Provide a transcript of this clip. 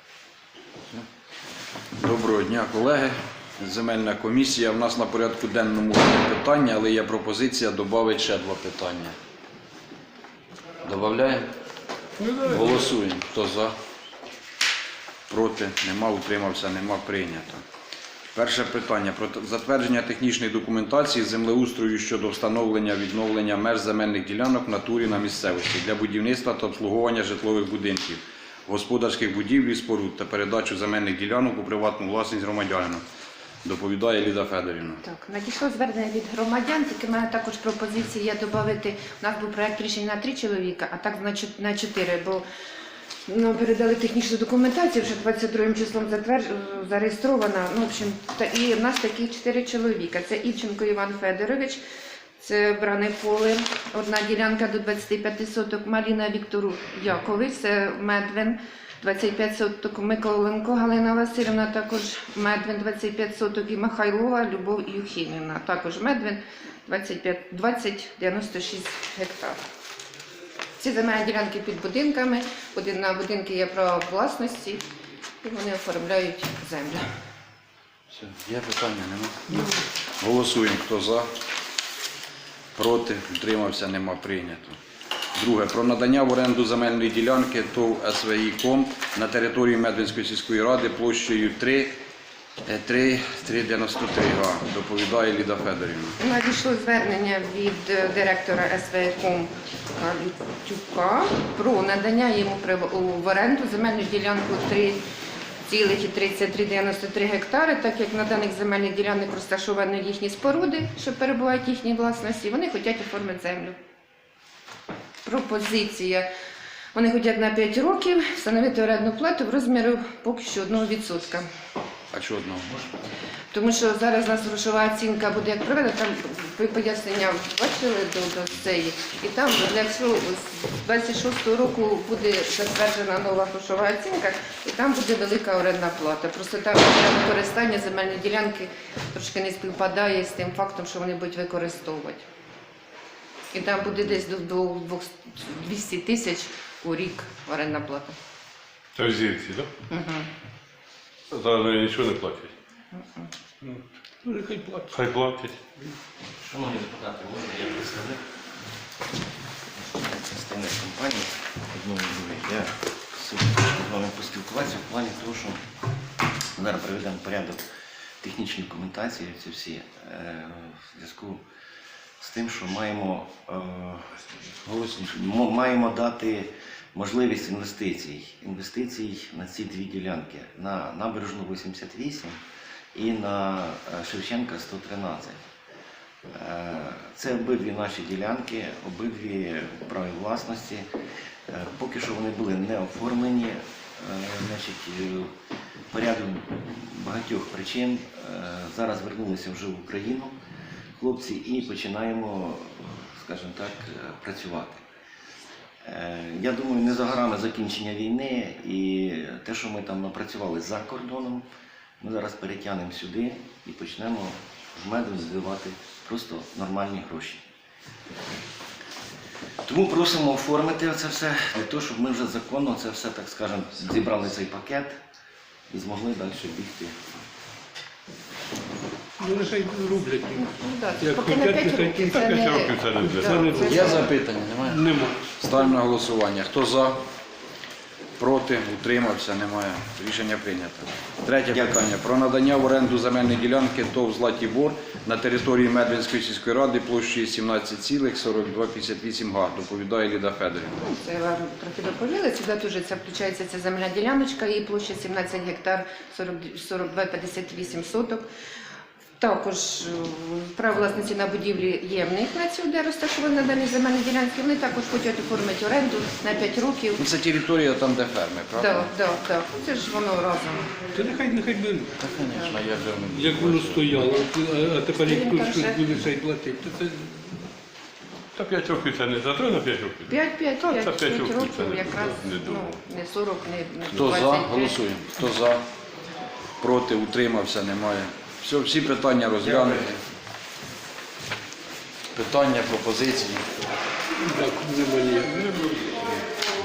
Доброго дня, колеги. Земельна комісія. У нас на порядку денному питання, але є пропозиція додати ще два питання. Додаємо? Голосуємо. Хто за? Проти? Нема. Утримався? Нема. Прийнято. Перше питання про затвердження технічної документації землеустрою щодо встановлення відновлення меж земельних ділянок в натурі на місцевості для будівництва та обслуговування житлових будинків, господарських будівлі, споруд та передачу земельних ділянок у приватну власність громадянина. Доповідає Ліда Федорівна. Так, надійшло звернення від громадян, тільки в мене також пропозиція додати. У нас був проект рішення на три чоловіка, а так на чотири, бо ну, передали технічну документацію, вже 22 числом затвердж... зареєстрована. Ну, в общем, та, і в нас такі чотири чоловіка. Це Ільченко Іван Федорович, це бране поле, одна ділянка до 25 соток, Маліна Віктору Якович, це Медвин. 25 соток Миколенко Галина Васильівна, також Медвин 25 соток і Михайлова Любов Юхімівна, також Медвин 25, 20, 96 гектар. Ці земельні ділянки під будинками, один на будинки є право власності, і вони оформляють землю. Все, є питання, нема? Голосуємо. Хто за? Проти? Утримався? Нема. Прийнято. Друге. Про надання в оренду земельної ділянки ТОВ СВІ «Ком» на території Медвинської сільської ради площею 3, е, 3, 393 га. Доповідає Ліда Федорівна. Надійшло звернення від е, директора СВКом Калютюка про надання йому в оренду земельну ділянку 3,3393 гектари, так як на даних земельних ділянок розташовані їхні споруди, що перебувають в їхній власності, вони хочуть оформити землю. Пропозиція. Вони хочуть на 5 років встановити орендну плату в розмірі поки що 1%. А чого одного? Тому що зараз у нас грошова оцінка буде як проведена, там ви пояснення бачили до, до цієї. І там, якщо з 26-го року буде затверджена нова грошова оцінка, і там буде велика орендна плата. Просто там для використання земельної ділянки трошки не співпадає з тим фактом, що вони будуть використовувати. І там буде десь до, до 200 тисяч у рік орендна плата. Це зірці, так? Угу. Зараз вони нічого не платять. Ну, хай платить. Хай платять. Шановні депутати, можна я представник представник компанії одної другої. Я сьогодні хочу з вами поспілкуватися в плані того, що зараз приведемо в порядок технічні документації, ці всі е, в зв'язку з тим, що маємо, е, маємо дати можливість інвестицій. Інвестицій на ці дві ділянки на набережну 88 і на е, Шевченка 113. Е, Це обидві наші ділянки, обидві праві власності. Е, Поки що вони були не оформлені. Значить, по ряду багатьох причин зараз вернулися вже в Україну хлопці і починаємо, скажімо так, працювати. Е, Я думаю, не за горами закінчення війни і те, що ми там напрацювали за кордоном, ми зараз перетягнемо сюди і почнемо в меду збивати просто нормальні гроші. Тому просимо оформити це все для того, щоб ми вже законно це все, так скажемо, зібрали цей пакет і змогли далі бігти. Ну, роблять. Ну, да, Як поки на пакет, 5 нехай років. Це п'ять не... років це це- Є запитання? Немає? Нема. Ставимо на голосування. Хто за? Проти? Утримався? Немає. Рішення прийнято. Третє Дякую. питання. Про надання в оренду земельної ділянки ТОВ Златі Бор на території Медвинської сільської ради площею 17,4258 га. Доповідає Ліда Федорівна. Це я вам трохи доповіли. Сюди теж це включається ця земельна діляночка, її площа 17 гектар 42,58 соток. Також е, право власниці на будівлі є в них на цю, де розташовані на даній земельній ділянці. Вони також хочуть оформити оренду на 5 років. Ну, це територія там, де ферми, правда? Так, так, так. Це ж воно разом. Та нехай, нехай беруть. Так, звісно, я вже... Як воно стояло, а- а тепер як хтось щось буде ще й платити, то це Та 5 років це не затро на 5 років. 5, 5, Та, 5, це 5 п'ять років, років не- якраз не ну, довго. не 40, не, не Хто за? 25. Голосуємо. Хто за? Проти? Утримався? Немає. Все, всі питання розглянуті. Питання, пропозиції.